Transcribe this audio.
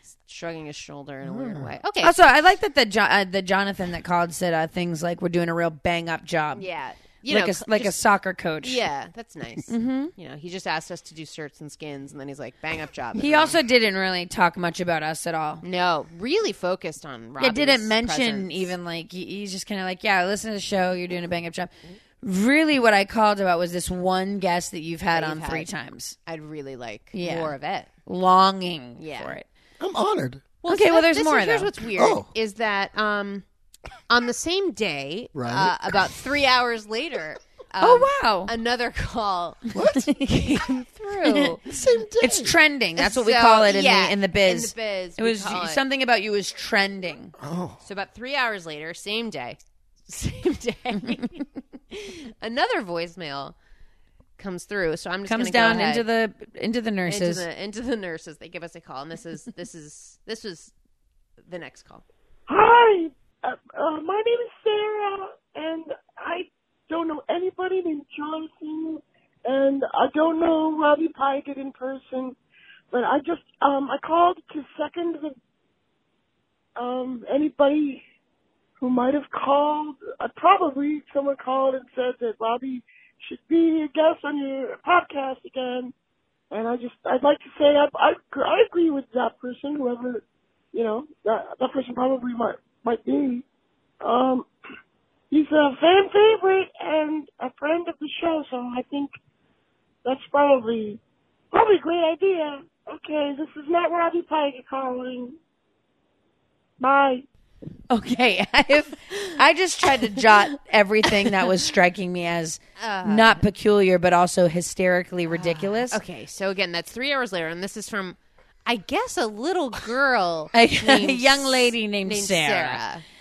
shrugging his shoulder in a weird way. Okay. Also, Oh, I like that the jo- uh, the Jonathan that called said uh, things like we're doing a real bang up job. yeah. You like know, a cl- like just- a soccer coach. Yeah, that's nice. mm-hmm. You know, he just asked us to do shirts and skins, and then he's like, "Bang up job." He also didn't really talk much about us at all. no, really focused on. Yeah, Robbie's didn't mention presence. even like he, he's just kind of like, yeah, listen to the show. You're doing a bang up job. Really, what I called about was this one guest that you've had on three had. times, I'd really like Yeah. more of it. longing Yeah. for it. I'm honored. Okay, well, that- there's this more, Is, here's though. what's weird Oh. is that um, on the same day, Right. uh, about three hours later, um, Oh wow, another call came through. Same day. it's trending. That's what we So, call it in yeah, the in the biz. In the biz, it we was call it. something about you was trending. oh, So about three hours later, same day, same day, another voicemail comes through. So I'm just Comes gonna go down ahead. into the into the into nurses. the into the nurses. They give us a call, and this is this is this was the next call. Hi, uh, uh, my name is Sarah, and I don't know anybody named Jonathan, and I don't know Robbie Pygott in person, but I just um I called to second the um anybody who might have called. Uh, probably someone called and said that Robbie should be a guest on your podcast again, and I just I'd like to say I I, I agree with that person, whoever you know, that that person probably might might be. Um, he's a fan favorite and a friend of the show, so I think that's probably probably a great idea. Okay, this is not Robbie Pike calling. Bye. Okay, I've, I just tried to jot everything that was striking me as not peculiar, but also hysterically ridiculous. Uh. Okay, so again, that's three hours later, and this is from, I guess, a little girl, A, named a young lady named, named Sarah,